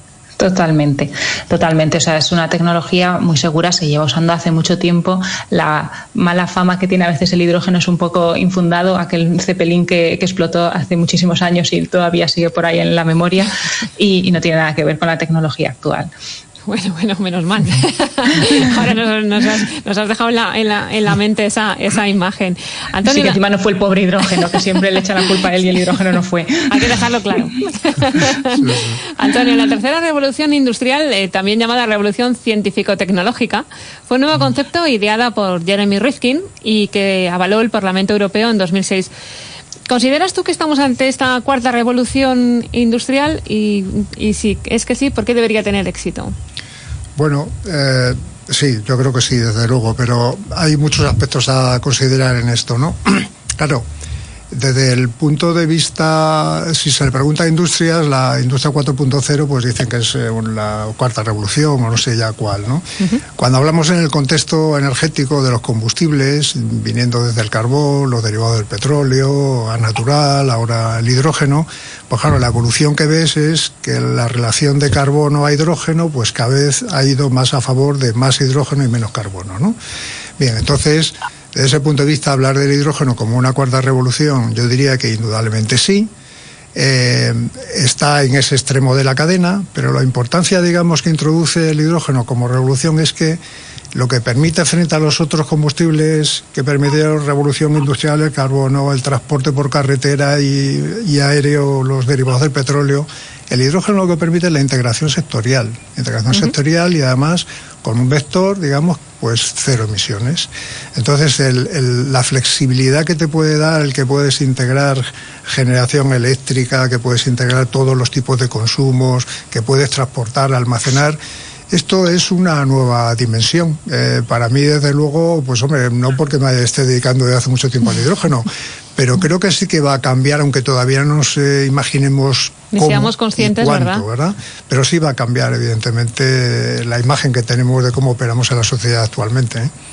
Totalmente, totalmente. O sea, es una tecnología muy segura, se lleva usando hace mucho tiempo. La mala fama que tiene a veces el hidrógeno es un poco infundado, aquel cepelín que, explotó hace muchísimos años y todavía sigue por ahí en la memoria y no tiene nada que ver con la tecnología actual. Bueno, bueno, menos mal. Ahora nos, has, dejado en la, en la, en la mente esa, esa imagen. Antonio, sí, que encima no fue el pobre hidrógeno, que siempre le echan la culpa a él y el hidrógeno no fue. Hay que dejarlo claro. Antonio, la tercera revolución industrial, eh, también llamada revolución científico-tecnológica, fue un nuevo concepto ideada por Jeremy Rifkin y que avaló el Parlamento Europeo en 2006. ¿Consideras tú que estamos ante esta cuarta revolución industrial? Y, y si es que sí, ¿por qué debería tener éxito? Bueno, eh, sí, yo creo que sí, desde luego, pero hay muchos aspectos a considerar en esto, ¿no? claro, desde el punto de vista, si se le pregunta a industrias, la industria 4.0, pues dicen que es eh, la cuarta revolución o no sé ya cuál, ¿no? Cuando hablamos en el contexto energético de los combustibles, viniendo desde el carbón, los derivados del petróleo, a natural, ahora el hidrógeno, pues claro, la evolución que ves es que la relación de carbono a hidrógeno, pues cada vez ha ido más a favor de más hidrógeno y menos carbono, ¿no? Bien, entonces desde ese punto de vista, hablar del hidrógeno como una cuarta revolución, yo diría que indudablemente sí. Eh, está en ese extremo de la cadena, pero la importancia, digamos, que introduce el hidrógeno como revolución es que lo que permite frente a los otros combustibles que permitieron la revolución industrial, el carbono, el transporte por carretera y, y aéreo, los derivados del petróleo, El hidrógeno lo que permite es la integración sectorial, integración sectorial y además con un vector, digamos, pues cero emisiones. Entonces, la flexibilidad que te puede dar el que puedes integrar generación eléctrica, que puedes integrar todos los tipos de consumos, que puedes transportar, almacenar, esto es una nueva dimensión. Eh, para mí, desde luego, pues hombre, no porque me esté dedicando desde hace mucho tiempo al hidrógeno, pero creo que sí que va a cambiar, aunque todavía no nos eh, imaginemos cómo seamos conscientes, ¿verdad? Pero sí va a cambiar, evidentemente, la imagen que tenemos de cómo operamos en la sociedad actualmente. ¿eh?